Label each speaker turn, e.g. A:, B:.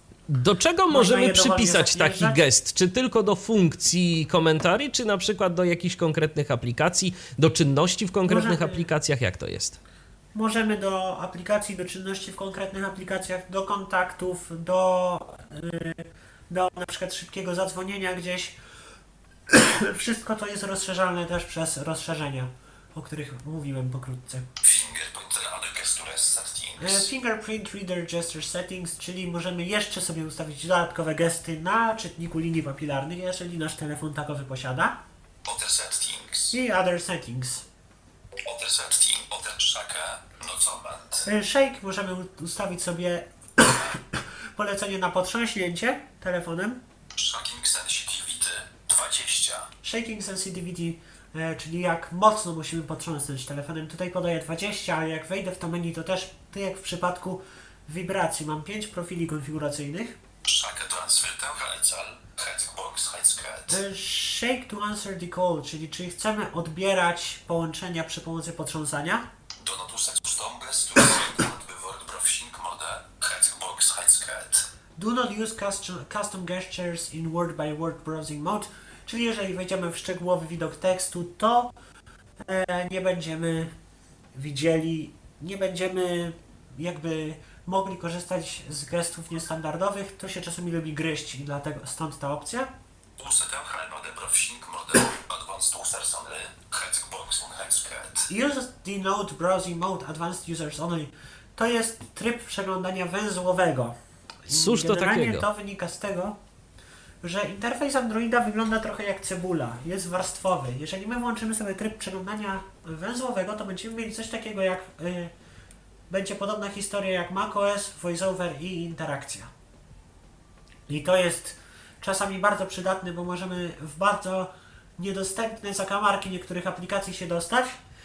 A: Do czego
B: Można
A: możemy przypisać taki gest? Czy tylko do funkcji komentarzy, czy na przykład do jakichś konkretnych aplikacji, do czynności w konkretnych
B: Możemy-
A: aplikacjach? Jak to jest?
B: Możemy do aplikacji, do czynności w konkretnych aplikacjach, do kontaktów, do, yy, do na przykład szybkiego zadzwonienia gdzieś. Wszystko to jest rozszerzalne też przez rozszerzenia, o których mówiłem pokrótce.
C: Fingerprint Reader Gestures
B: E. Fingerprint Reader Gesture Settings, czyli możemy jeszcze sobie ustawić dodatkowe gesty na czytniku linii papilarnych, jeżeli nasz telefon takowy posiada.
C: Other Settings.
B: I Other Settings. Shake możemy ustawić sobie polecenie na potrząśnięcie telefonem.
C: Shaking Sensitivity. 20.
B: Shaking sensitivity, e, czyli jak mocno musimy potrząsnąć telefonem. Tutaj podaję 20, ale jak wejdę w to menu, to też, tak jak w przypadku wibracji, mam 5 profili konfiguracyjnych.
C: Shaka Transfer
B: Shake to answer the call, czyli czy chcemy odbierać połączenia przy pomocy potrząsania?
C: Do
B: not use custom, custom gestures in word by word browsing mode, czyli jeżeli wejdziemy w szczegółowy widok tekstu, to e, nie będziemy widzieli, nie będziemy jakby mogli korzystać z gestów niestandardowych. To się czasami lubi gryźć i dlatego stąd ta opcja.
C: Use
B: the Node Browsing Mode Advanced Users Only. To jest tryb przeglądania węzłowego.
A: Cóż to takiego?
B: to wynika z tego, że interfejs Androida wygląda trochę jak cebula, jest warstwowy. Jeżeli my włączymy sobie tryb przeglądania węzłowego, to będziemy mieli coś takiego jak y, będzie podobna historia jak macOS, VoiceOver i interakcja. I to jest czasami bardzo przydatne, bo możemy w bardzo niedostępne zakamarki niektórych aplikacji się dostać.